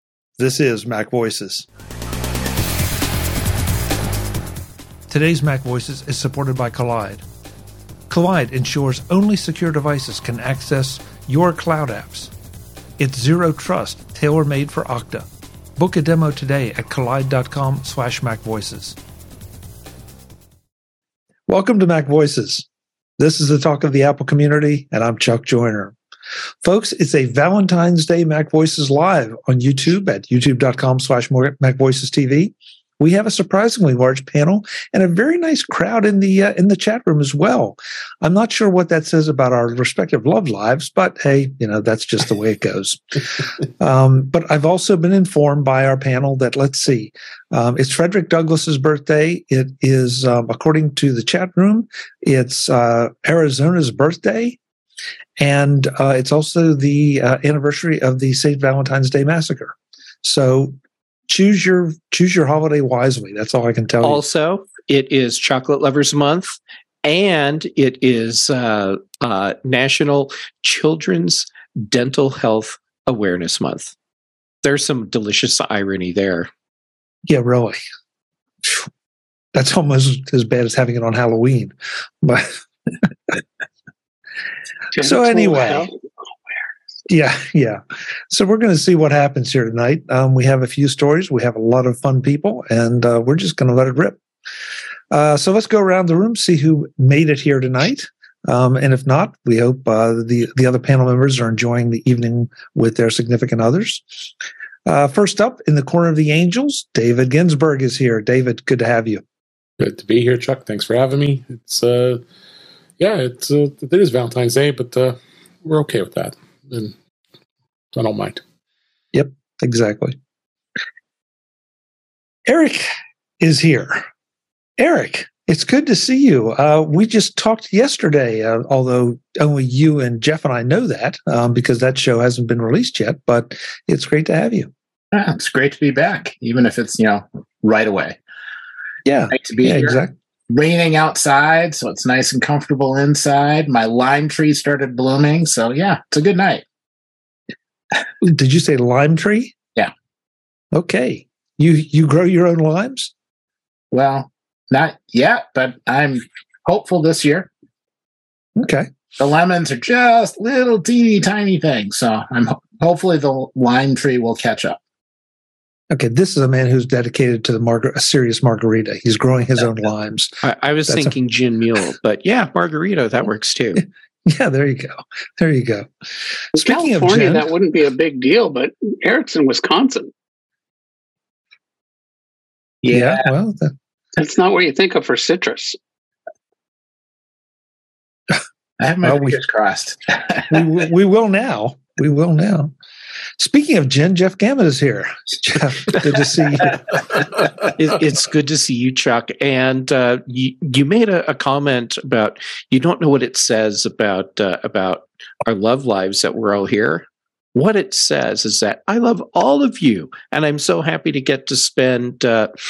This is Mac Voices. Today's Mac Voices is supported by Kolide. Kolide ensures only secure devices can access your cloud apps. It's zero trust, tailor-made for Okta. Book a demo today at kolide.com slash macvoices. Welcome to Mac Voices. This is the talk of the Apple community, and I'm Chuck Joiner. Folks, it's a Valentine's Day Mac Voices live on YouTube at youtube.com slash Mac Voices TV we have a surprisingly large panel and a very nice crowd in the uh, in the chat room as well. I'm not sure what that says about our respective love lives, but hey, you know that's just the way it goes. um, but I've also been informed by our panel that let's see, um, it's Frederick Douglass's birthday. It is, um, according to the chat room, it's uh, Arizona's birthday. And uh, it's also the uh, anniversary of the St. Valentine's Day Massacre. So choose your choose your holiday wisely. That's all I can tell also, you. Also, it is Chocolate Lovers Month, and it is uh, uh, National Children's Dental Health Awareness Month. There's some delicious irony there. Yeah, really. That's almost as bad as having it on Halloween. But so anyway, yeah, yeah. So we're going to see what happens here tonight. Um, we have a few stories. We have a lot of fun people, and uh, we're just going to let it rip. Uh, so let's go around the room, see who made it here tonight. Um, and if not, we hope uh, the the other panel members are enjoying the evening with their significant others. Uh, first up, in the corner of the angels, David Ginsburg is here. David, good to have you. Good to be here, Chuck. Thanks for having me. It's uh, yeah, it's uh, it is Valentine's Day, but we're okay with that and I don't mind. Yep, exactly. Eric is here. Eric, it's good to see you. Uh, we just talked yesterday, uh, although only you and Jeff and I know that um, because that show hasn't been released yet. But it's great to have you. Yeah, it's great to be back, even if it's you know right away. Yeah, great to be yeah, here. Exactly. Raining outside, so it's nice and comfortable inside. My lime tree started blooming, so yeah, it's a good night. Did you say lime tree? Yeah. Okay. You you grow your own limes? Well, not yet, but I'm hopeful this year. Okay. The lemons are just little teeny tiny things, so I'm hopefully the lime tree will catch up. Okay, this is a man who's dedicated to the margar- a serious margarita. He's growing his own limes. I, I was That's thinking a- gin mule, but yeah, margarita that works too. Yeah, there you go. There you go. Speaking California, of gin, that wouldn't be a big deal, but Eric's in Wisconsin. Yeah, yeah well, that, that's not what you think of for citrus. I have my well, fingers we, crossed. we, we will now. We will now. Speaking of Jen, Jeff Gamet is here. Jeff, good to see you. it, it's good to see you, Chuck. And uh, you, you made a, a, comment about you don't know what it says about uh, about our love lives that we're all here. What it says is that I love all of you, and I'm so happy to get to spend uh,